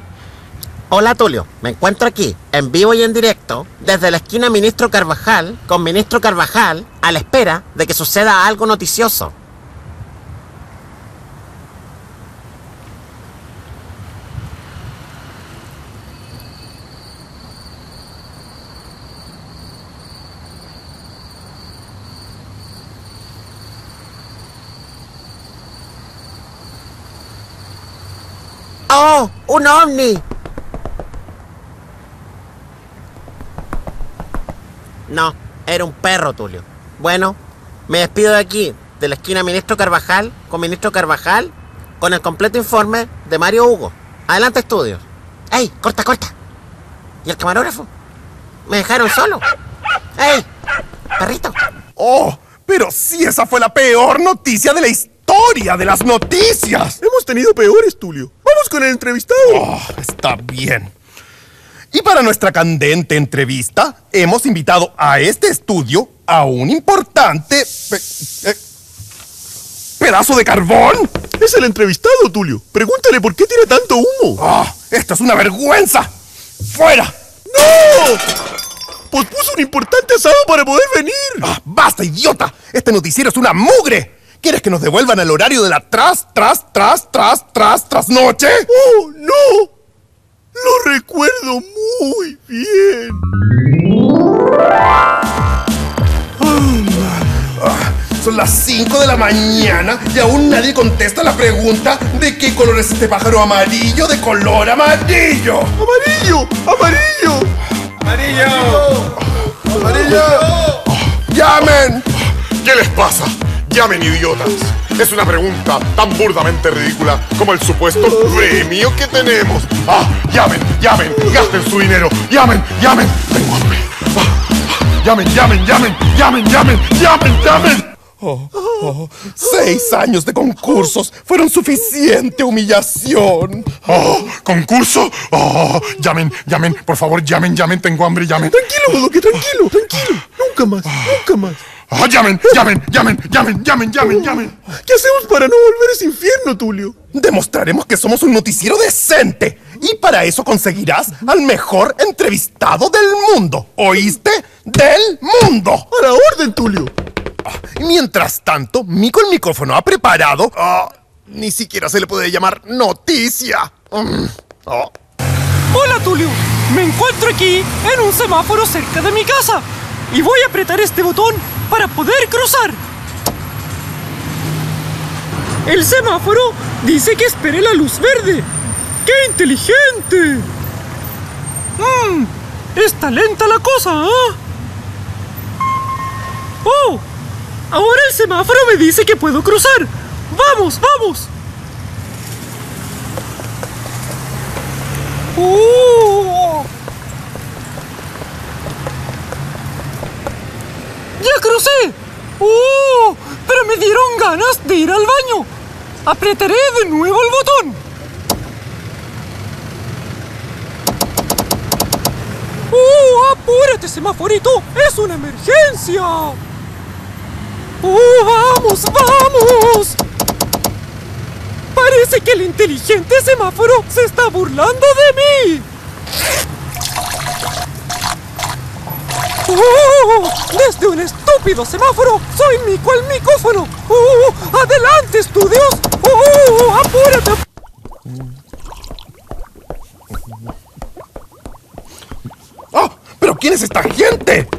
Hola Tulio, me encuentro aquí, en vivo y en directo, desde la esquina Ministro Carvajal, con Ministro Carvajal, a la espera de que suceda algo noticioso. ¡Oh! ¡Un ovni! No, era un perro, Tulio. Bueno, me despido de aquí, de la esquina Ministro Carvajal, con Ministro Carvajal, con el completo informe de Mario Hugo. Adelante, estudios. ¡Ey! ¡Corta, corta! ¿Y el camarógrafo? Me dejaron solo. ¡Ey! ¡Perrito! ¡Oh! Pero si esa fue la peor noticia de la historia de las noticias. Hemos tenido peores, Tulio. Vamos con el entrevistado. Oh, está bien. Y para nuestra candente entrevista, hemos invitado a este estudio a un importante pe- eh, pedazo de carbón. Es el entrevistado, Tulio. Pregúntale por qué tiene tanto humo. ¡Ah! ¡Esto es una vergüenza! ¡Fuera! ¡No! Pospuso un importante asado para poder venir. ¡Ah, ¡Basta, idiota! Este noticiero es una mugre. ¿Quieres que nos devuelvan el horario de la tras, tras, tras, tras, tras, tras noche? ¡Oh, no! Lo recuerdo muy bien. Son las 5 de la mañana y aún nadie contesta la pregunta de qué color es este pájaro amarillo de color amarillo. ¡Amarillo! ¡Amarillo! ¡Amarillo! ¡Llamen! ¿Qué les pasa? Llamen idiotas. Es una pregunta tan burdamente ridícula como el supuesto premio que tenemos. Ah, llamen, llamen, gasten su dinero. Llamen, llamen. Tengo hambre. Ah, ah, llamen, llamen, llamen, llamen, llamen, llamen, llamen. Seis años de concursos fueron suficiente humillación. Oh, concurso. Oh, llamen, llamen, por favor, llamen, llamen. Tengo hambre, llamen. Tranquilo, Bodoque, tranquilo, tranquilo. Nunca más, nunca más. Ah, llamen, llamen, llamen, llamen, llamen, llamen, llamen. ¿Qué hacemos para no volver a ese infierno, Tulio? Demostraremos que somos un noticiero decente. Y para eso conseguirás al mejor entrevistado del mundo. ¿Oíste? ¡Del mundo! A la orden, Tulio. Mientras tanto, Mico el micrófono ha preparado. ah, ni siquiera se le puede llamar noticia. Oh. Hola Tulio, me encuentro aquí en un semáforo cerca de mi casa y voy a apretar este botón para poder cruzar. El semáforo dice que espere la luz verde. ¡Qué inteligente! Mmm, está lenta la cosa, ¿ah? ¡Oh! Ahora el semáforo me dice que puedo cruzar. ¡Vamos, vamos! ¡Oh! ¡Ya crucé! ¡Oh! Pero me dieron ganas de ir al baño. Apretaré de nuevo el botón. ¡Oh! ¡Apúrate, semaforito! ¡Es una emergencia! ¡Oh! ¡Vamos, vamos! Parece que el inteligente semáforo se está burlando de mí. ¡Oh! Desde un estúpido semáforo soy Mico el micófono. ¡Oh! ¡Adelante, estudios! ¡Oh! ¡Apúrate! ¡Ah! ¿Pero quién es esta gente?